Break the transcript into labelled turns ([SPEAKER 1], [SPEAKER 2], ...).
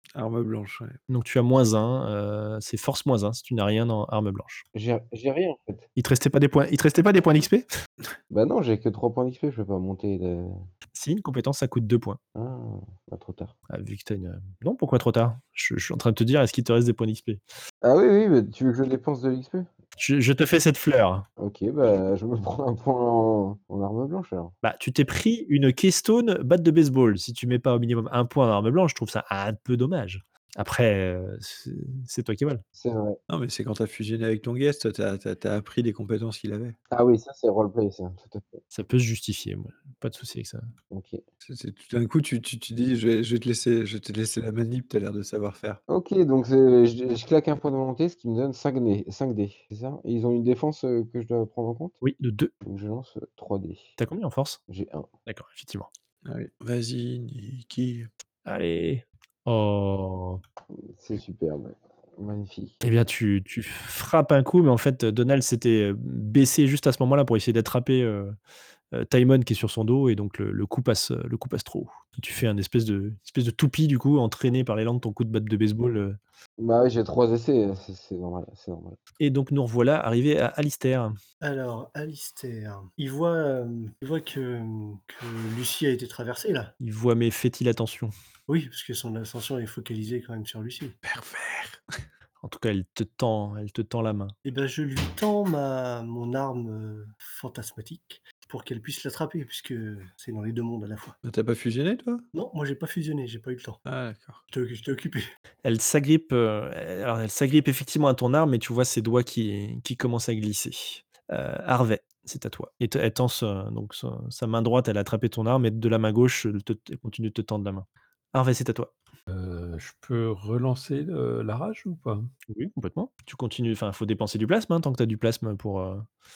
[SPEAKER 1] Arme blanche, ouais.
[SPEAKER 2] Donc tu as moins 1, c'est force moins 1 si tu n'as rien en arme blanche.
[SPEAKER 3] J'ai j'ai rien en fait.
[SPEAKER 2] Il te restait pas des points, il te restait pas des points d'XP
[SPEAKER 3] Bah non, j'ai que 3 points d'XP, je peux pas monter. De...
[SPEAKER 2] Si, une compétence, ça coûte 2 points.
[SPEAKER 3] Ah, bah, trop tard.
[SPEAKER 2] Ah, vu que t'as une- Non, pourquoi trop tard je, je suis en train de te dire, est-ce qu'il te reste des points d'XP
[SPEAKER 3] Ah oui, oui, mais tu veux que je dépense de l'XP
[SPEAKER 2] je, je te fais cette fleur.
[SPEAKER 3] Ok, bah je me prends un point en, en arme blanche alors.
[SPEAKER 2] Bah, tu t'es pris une keystone batte de baseball. Si tu mets pas au minimum un point en arme blanche, je trouve ça un peu dommage. Après, euh, c'est c'est toi qui vois.
[SPEAKER 3] C'est vrai.
[SPEAKER 1] Non, mais c'est quand t'as fusionné avec ton guest, t'as t'as- t'as appris des compétences qu'il avait.
[SPEAKER 3] Ah oui, ça c'est roleplay, ça, tout à fait.
[SPEAKER 2] Ça peut se justifier, moi. Pas de souci avec ça.
[SPEAKER 3] Ok.
[SPEAKER 1] C'est- c'est- tout d'un coup, tu, tu, tu dis, je vais, je vais te laisser, je vais te laisser la manip, t'as l'air de savoir faire.
[SPEAKER 3] Ok, donc c'est- je, je claque un point de volonté, ce qui me donne 5 dés. 5 dés, c'est ça Et ils ont une défense euh, que je dois prendre en compte
[SPEAKER 2] Oui, de 2.
[SPEAKER 3] Donc je lance 3 dés.
[SPEAKER 2] T'as combien en force
[SPEAKER 3] J'ai 1.
[SPEAKER 2] D'accord, effectivement.
[SPEAKER 1] Allez, Ah Vas-y, Niki.
[SPEAKER 2] Allez. Oh.
[SPEAKER 3] C'est superbe. Magnifique.
[SPEAKER 2] Eh bien, tu, tu frappes un coup, mais en fait, Donald s'était euh, baissé juste à ce moment-là pour essayer d'attraper euh, euh, Timon qui est sur son dos, et donc le, le coup, passe, euh, le coup passe trop. haut. Tu fais un espèce de, espèce de toupie, du coup, entraîné par l'élan de ton coup de batte de baseball. euh.
[SPEAKER 3] Bah oui, j'ai 3 essais, c'est c'est normal, c'est normal.
[SPEAKER 2] Et donc, nous revoilà arrivés à Alistair.
[SPEAKER 4] Alors, Alistair, il voit, euh, il voit que, que Lucie a été traversée là.
[SPEAKER 2] Il voit, mais fait-il attention
[SPEAKER 4] Oui, parce que son ascension est focalisée quand même sur Lucie.
[SPEAKER 2] En tout cas, elle te tend, elle te tend la main.
[SPEAKER 4] Eh ben, je lui tends ma, mon arme euh, fantasmatique pour qu'elle puisse l'attraper, puisque c'est dans les deux mondes à la fois.
[SPEAKER 1] Bah, T'as pas fusionné, toi
[SPEAKER 4] Non, moi j'ai pas fusionné, j'ai pas eu le temps.
[SPEAKER 1] Ah, d'accord.
[SPEAKER 4] Je t'ai- je t'ai occupé.
[SPEAKER 2] Elle s'agrippe, euh, elle- alors elle s'agrippe effectivement à ton arme, mais tu vois ses doigts qui, qui commencent à glisser. Euh, Harvey, c'est à toi. Et te- elle tend ce- donc sa- sa main droite, elle a attrapé ton arme, et de la main gauche, elle, te- elle continue de te tendre la main. Harvey, c'est à toi.
[SPEAKER 5] Euh, je peux relancer euh, la rage ou pas
[SPEAKER 2] Oui, complètement. Tu continues, enfin, faut dépenser du plasma, hein, tant que tu as du plasma pour, euh,